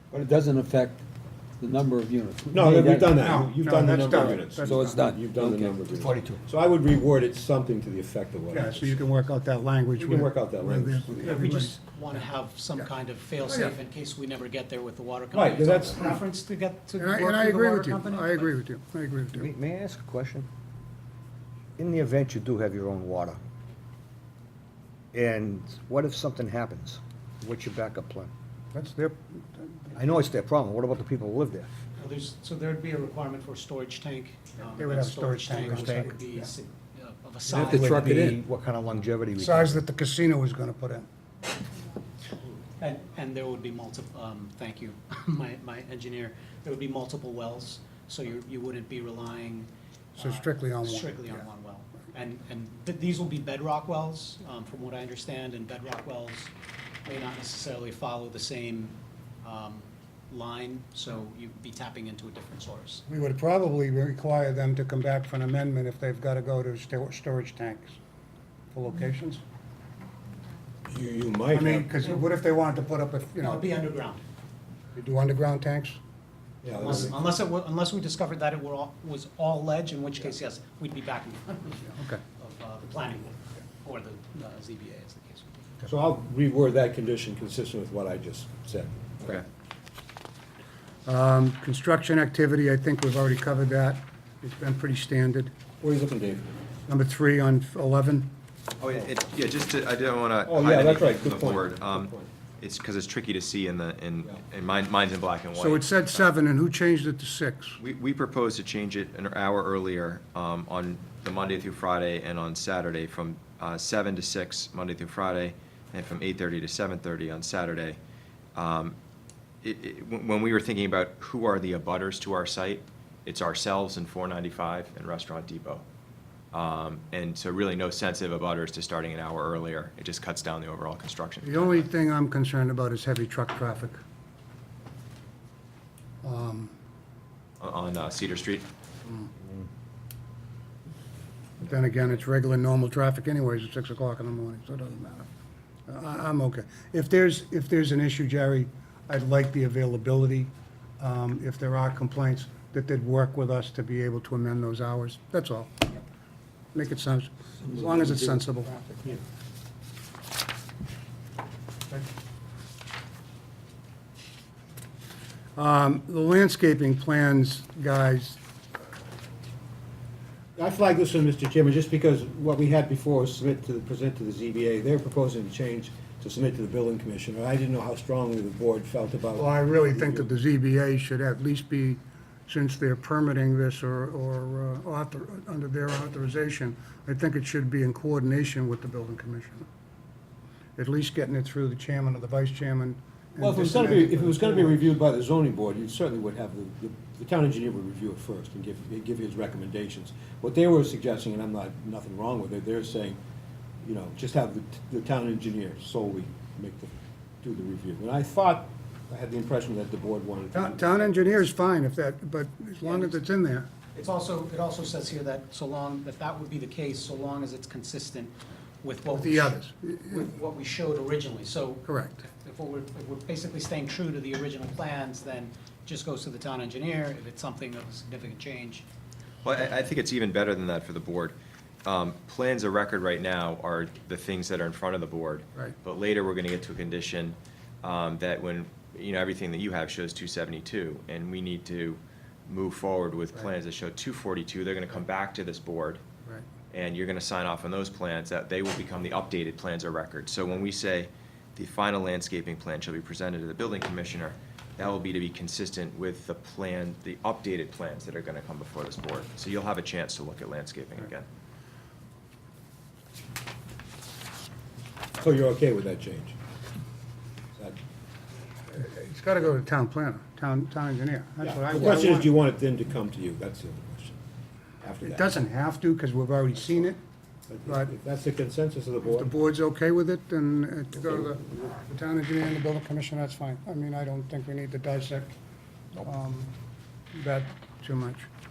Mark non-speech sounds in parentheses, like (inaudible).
But it doesn't affect the number of units. No, Hey, we've done No, that. You've no, done the that's number of done. units. That's So it's done. You've done the Okay. number of units. 42. So I would reward it something to the effect of what. I Yeah, so you just- can work out that language. You can with- work out that with the language. applicant. Yeah, we Everybody- just want to have some kind of Oh, fail-safe in case we never get there with the water company. Right, but that's- Preference to get, to And I, work with and I the agree water with you, company. I agree with you, I agree with May, you. may I ask a question? In the event you do have your own water, and what if something happens? What's your backup plan? That's their, I know it's their problem, what about the people who live there? Well, there's- So there'd be a requirement for a storage tank. um, They would that have a storage tank or which tank, would be yeah. si- uh, Of a have size. to Would truck it be in. What kind of longevity we size can? that the casino is gonna put in. And, and there would be multiple, um, thank you, (laughs) my, my engineer, there would be multiple wells, so you, you wouldn't be relying. So uh, strictly on one, Strictly on yeah. one well. And, and th- these will be bedrock wells, um, from what I understand, and bedrock wells may not necessarily follow the same, um, line, so you'd be tapping into a different source. We would probably require them to come back for an amendment if they've gotta go to stor- storage tanks for locations. You, you might I have. mean, cause what if they wanted to put up, a you It know, would be underground, you do underground tanks? Yeah, unless, that'd be- unless it, wa- unless we discovered that it were all, was all ledge, in which case, yes, we'd be back in (laughs) front of, Okay. uh, the planning board, or the, uh, ZBA, as the case would be. So I'll reword that condition consistent with what I just said. Okay. Um, construction activity, I think we've already covered that, it's been pretty standard. What are you looking, Dave? Number three on eleven, Oh, yeah, it, yeah, just to, I didn't wanna Oh, hide yeah, that's anything right, from the good point, board. good Um, point. It's, because it's tricky to see in the, in, and mine, mine's in black and white. so it said seven, and who changed it to six? We, we propose to change it an hour earlier, um, on the Monday through Friday and on Saturday, from, uh, seven to six, Monday through Friday, and from eight-thirty to seven-thirty on Saturday. Um, It, it, when when we were thinking about who are the abutters to our site, it's ourselves and four ninety-five and Restaurant Depot. Um, and so really no sensitive abutters to starting an hour earlier, it just cuts down the overall construction. The only thing I'm concerned about is heavy truck traffic. Um, On, on uh, Cedar Street, but Then again, it's regular, normal traffic anyways at six o'clock in the morning, so it doesn't matter. I, I'm okay. If there's, if there's an issue, Jerry, I'd like the availability, um, if there are complaints, that they'd work with us to be able to amend those hours, that's all. Make it sense, as long as it's sensible. Um, the landscaping plans, guys, I flagged this one, Mr. Chairman, just because what we had before was submit to, the present to the ZBA. They're proposing to change to submit to the building commissioner. I didn't know how strongly the board felt about. Well, I really think that the ZBA should at least be, since they're permitting this or, or uh, author, under their authorization, I think it should be in coordination with the building commissioner. At least getting it through the chairman or the vice chairman. and Well, if it was gonna be, if it was gonna be disseminating reviewed by the zoning board, you certainly would have, the- the, the town engineer would review it first and give, give his recommendations. What they were suggesting, and I'm not, nothing wrong with it, they're saying, you know, just have the, the town engineer solely make the, do the review. And I thought, I had the impression that the board wanted. it. to Town- do- Town engineer is fine if that, but as long as it's in there. It's also, it also says here that so long, that that would be the case, so long as it's consistent with what. The we- others. With what we showed originally, so. Correct. If we're, if we're basically staying true to the original plans, then just goes to the town engineer, if it's something of a significant change. Well, I, I think it's even better than that for the board. Um, Plans of record right now are the things that are in front of the board. Right. But later, we're gonna get to a condition um, that when, you know, everything that you have shows two seventy-two, and we need to move forward with plans that show two forty-two, they're gonna come back to this board Right. and you're gonna sign off on those plans, that they will become the updated plans or record. So when we say the final landscaping plan shall be presented to the building commissioner, that will be to be consistent with the plan, the updated plans that are gonna come before this board. So you'll have a chance to look at landscaping again. So you're okay with that change? That- It's gotta go to town planner, town, town engineer. That's what I. Yeah. The question is, I do you want it then to come to you? That's the other question, after that. It doesn't have to, because we've already seen it, If but if that's the consensus of the If the board, board's okay with it, then uh, to go to the- the town engineer and the building commissioner, that's fine. I mean, I don't think we need to dissect um, that too much.